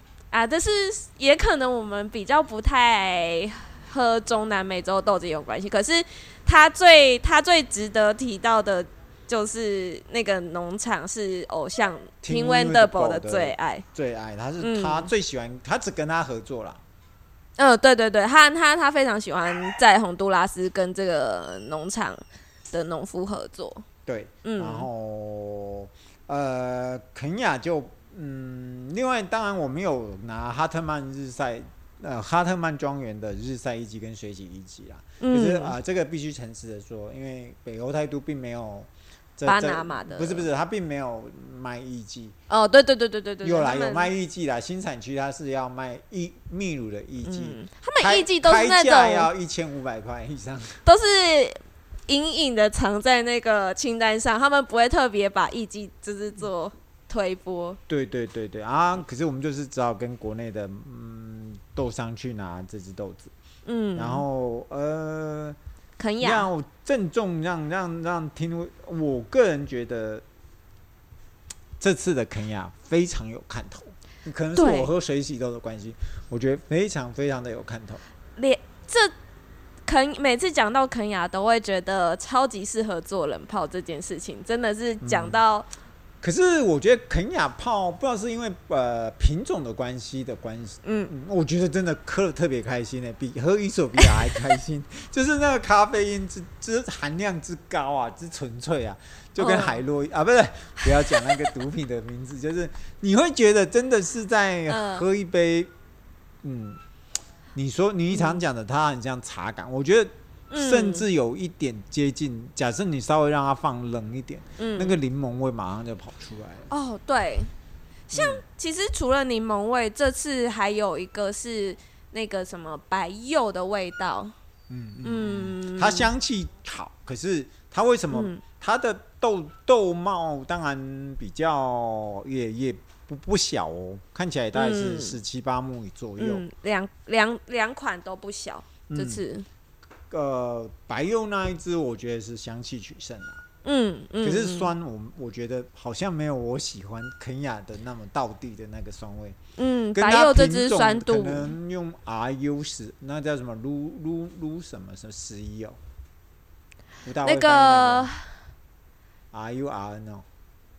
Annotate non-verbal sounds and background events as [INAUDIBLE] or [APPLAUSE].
啊，但是也可能我们比较不太喝中南美洲豆子有关系。可是它最它最值得提到的就是那个农场是偶像 Tim Tim Wendelboe Wendelboe 的的最爱。最爱他是嗯他最喜欢，他只跟他合作啦。嗯，对对对，他他他非常喜欢在洪都拉斯跟这个农场的农夫合作。对，然嗯后呃，肯雅就嗯，另外当然我们有拿哈特曼日晒呃哈特曼庄园的日晒一级跟水洗一级啦，可是啊、嗯，呃这个必须诚实的说，因为北欧态度并没有这巴这拿马的不是不是，他并没有卖一季，哦，对对对对对对，有啦他有们卖一季啦，新产区它是要卖一秘鲁的一季。嗯，他开们一季都是那开价种要一千五百块以上，都是隐隐的藏在那个清单上，他们不会特别把艺伎就是做推播。 [LAUGHS] 对对对对啊！可是我们就是只好跟国内的嗯豆商去拿这只豆子。嗯，然后呃，肯雅，要郑重让让让听，我个人觉得这次的肯亚非常有看头，可能是对我喝水洗豆的关系，我觉得非常非常的有看头。连这肯每次讲到嗯肯雅，都会觉得超级适合做冷泡这件事情，真的是讲到可是我觉得肯亚炮不知道是因为呃品种的关系的关系，嗯，嗯，我觉得真的喝的特别开心呢、欸比喝伊索比亚还 [LAUGHS] 开心，就是那个咖啡因之之含量之高啊，之纯粹啊，就跟哦海洛因、啊，不是，不要讲那个毒品的名字， [LAUGHS] 就是你会觉得真的是在嗯喝一杯，嗯，你说你常讲的，它很像茶感，我觉得嗯甚至有一点接近。假设你稍微让它放冷一点，嗯那个柠檬味马上就跑出来了。哦，对，像其实除了柠檬味，这次还有一个是那个什么白柚的味道。嗯嗯，嗯，它香气好，可是它为什么嗯它的豆豆帽当然比较也也不不小哦，看起来大概是嗯十七八目左右。嗯，两两两款都不小，这嗯次。呃，白柚那一只我觉得是香气取胜啊，嗯嗯，可是嗯，酸我我觉得好像没有我喜欢肯雅的那么道地的那个酸味。嗯，跟白它柚这品支种酸可度，能用 R U 十，那叫什么撸撸撸什么什么十一哦，不大那个 R U R N